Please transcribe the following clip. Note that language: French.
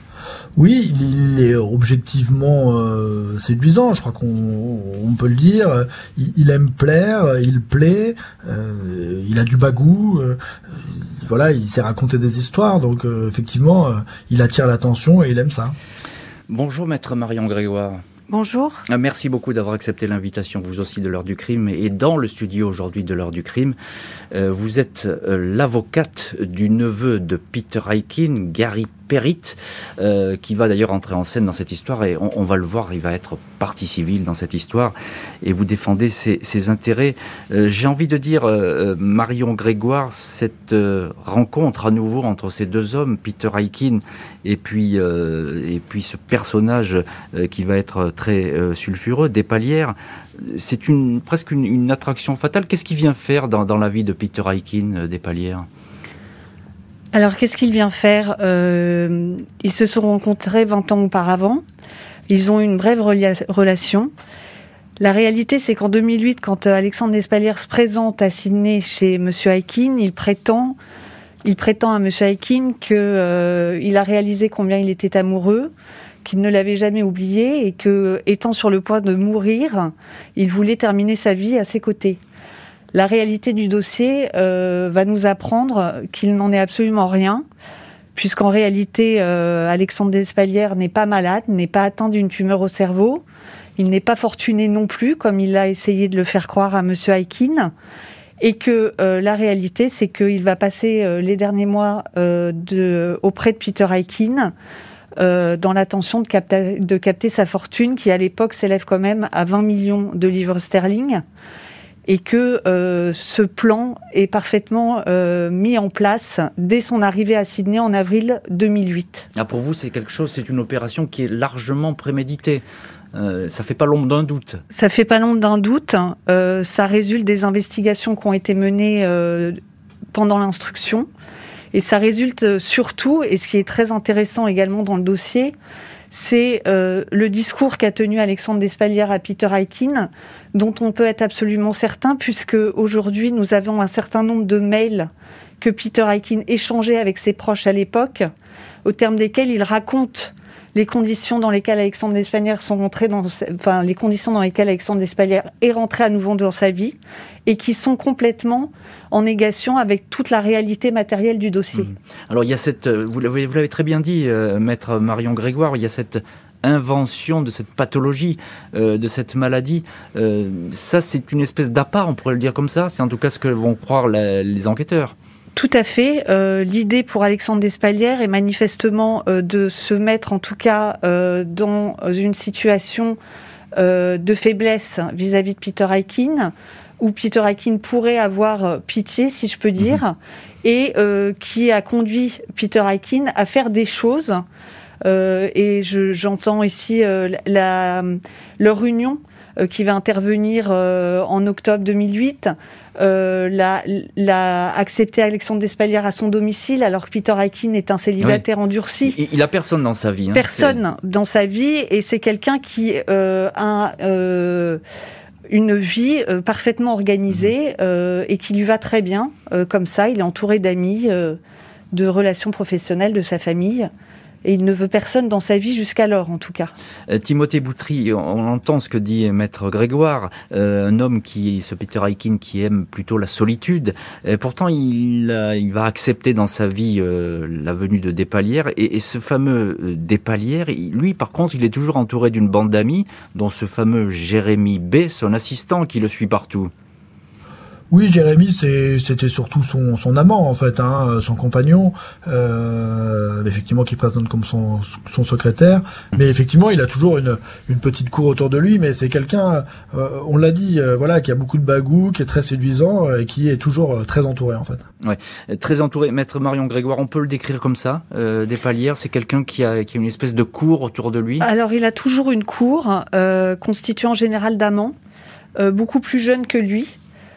Oui, il est objectivement euh, séduisant, je crois qu'on peut le dire. Il, aime plaire, il plaît, euh, il a du bagou. Euh, voilà, il sait raconter des histoires, donc effectivement, il attire l'attention et il aime ça. Bonjour, maître Marion Grégoire. Bonjour. Ah, merci beaucoup d'avoir accepté l'invitation, vous aussi, de l'heure du crime. Et dans le studio aujourd'hui de l'heure du crime, euh, vous êtes euh, l'avocate du neveu de Peter Aikin, Gary Perrit, euh, qui va d'ailleurs entrer en scène dans cette histoire. Et on, va le voir, il va être partie civile dans cette histoire. Et vous défendez ses, intérêts. J'ai envie de dire, Marion Grégoire, cette rencontre à nouveau entre ces deux hommes, Peter Aikin et puis, et puis ce personnage qui va être très euh, sulfureux, des palières. C'est une, presque une, attraction fatale. Qu'est-ce qu'il vient faire dans, la vie de Peter Aikin, euh, des palières alors, qu'est-ce qu'il vient faire euh, Ils se sont rencontrés 20 ans auparavant. Ils ont une brève relation. La réalité, c'est qu'en 2008, quand Alexandre Despalières se présente à Sydney chez M. Aikin, il prétend, il prétend à M. Aikin qu'il a réalisé combien il était amoureux, qu'il ne l'avait jamais oublié et que, étant sur le point de mourir, il voulait terminer sa vie à ses côtés. La réalité du dossier euh, va nous apprendre qu'il n'en est absolument rien, puisqu'en réalité, euh, Alexandre Despalières n'est pas malade, n'est pas atteint d'une tumeur au cerveau. Il n'est pas fortuné non plus, comme il a essayé de le faire croire à Monsieur Aikin. Et que euh, la réalité, c'est qu'il va passer les derniers mois auprès de Peter Aikin dans capter, de capter sa fortune, qui à l'époque s'élève quand même à 20 millions de livres sterling et que euh, ce plan est parfaitement euh, mis en place dès son arrivée à Sydney en avril 2008. Ah, pour vous, c'est quelque chose, c'est une opération qui est largement préméditée. Euh, ça fait pas l'ombre d'un doute. Ça fait pas l'ombre d'un doute. Euh, ça résulte des investigations qui ont été menées pendant l'instruction. Et ça résulte surtout, et ce qui est très intéressant également dans le dossier, c'est euh, le discours qu'a tenu Alexandre Despalières à Peter Aikin, dont on peut être absolument certain, puisque aujourd'hui nous avons un certain nombre de mails que Peter Aikin échangeait avec ses proches à l'époque, au terme desquels il raconte les conditions dans lesquelles Alexandre Despalières sont rentrés dans, enfin, les conditions dans lesquelles Alexandre est rentré à nouveau dans sa vie et qui sont complètement en négation avec toute la réalité matérielle du dossier. Mmh. Alors il y a cette, euh, vous l'avez très bien dit, euh, maître Marion Grégoire, il y a cette invention de cette pathologie, euh, de cette maladie. Ça, c'est une espèce d'appart, on pourrait le dire comme ça. C'est en tout cas ce que vont croire les enquêteurs. Tout à fait. Euh, L'idée pour Alexandre Despalières est manifestement euh, de se mettre en tout cas euh, dans une situation de faiblesse vis-à-vis -vis de Peter Aikin, où Peter Aikin pourrait avoir pitié, si je peux dire, mmh. et qui a conduit Peter Aikin à faire des choses. et j'entends je, ici la, leur union qui va intervenir en octobre 2008 euh, l'a, l'a accepté Alexandre Despalières à son domicile, alors que Peter Aikin est un célibataire oui. endurci. Il, il a personne dans sa vie. Hein, personne c'est... dans sa vie, et c'est quelqu'un qui euh, a euh, une vie euh, parfaitement organisée mmh. et qui lui va très bien. Euh, comme ça, il est entouré d'amis, euh, de relations professionnelles, de sa famille et il ne veut personne dans sa vie jusqu'alors en tout cas. Euh, Timothée Boutry, on entend ce que dit maître Grégoire, euh, un homme qui, ce Peter Aikin, qui aime plutôt la solitude. Et pourtant, il, va accepter dans sa vie euh, la venue de Despalières et, et ce fameux euh, Despalières, lui par contre, il est toujours entouré d'une bande d'amis, dont ce fameux Jérémy B, son assistant, qui le suit partout. Oui, Jérémy, c'était surtout son, son, amant, en fait, hein, son compagnon, euh, effectivement, qui présente comme son, son, secrétaire. Mais effectivement, il a toujours une, une petite cour autour de lui, mais c'est quelqu'un, euh, on l'a dit, euh, voilà, qui a beaucoup de bagou, qui est très séduisant euh, et qui est toujours euh, très entouré, en fait. Ouais, très entouré. Maître Marion Grégoire, on peut le décrire comme ça, euh, des palières, c'est quelqu'un qui a, qui a une espèce de cour autour de lui? Alors, il a toujours une cour, constituée en général d'amants, beaucoup plus jeunes que lui.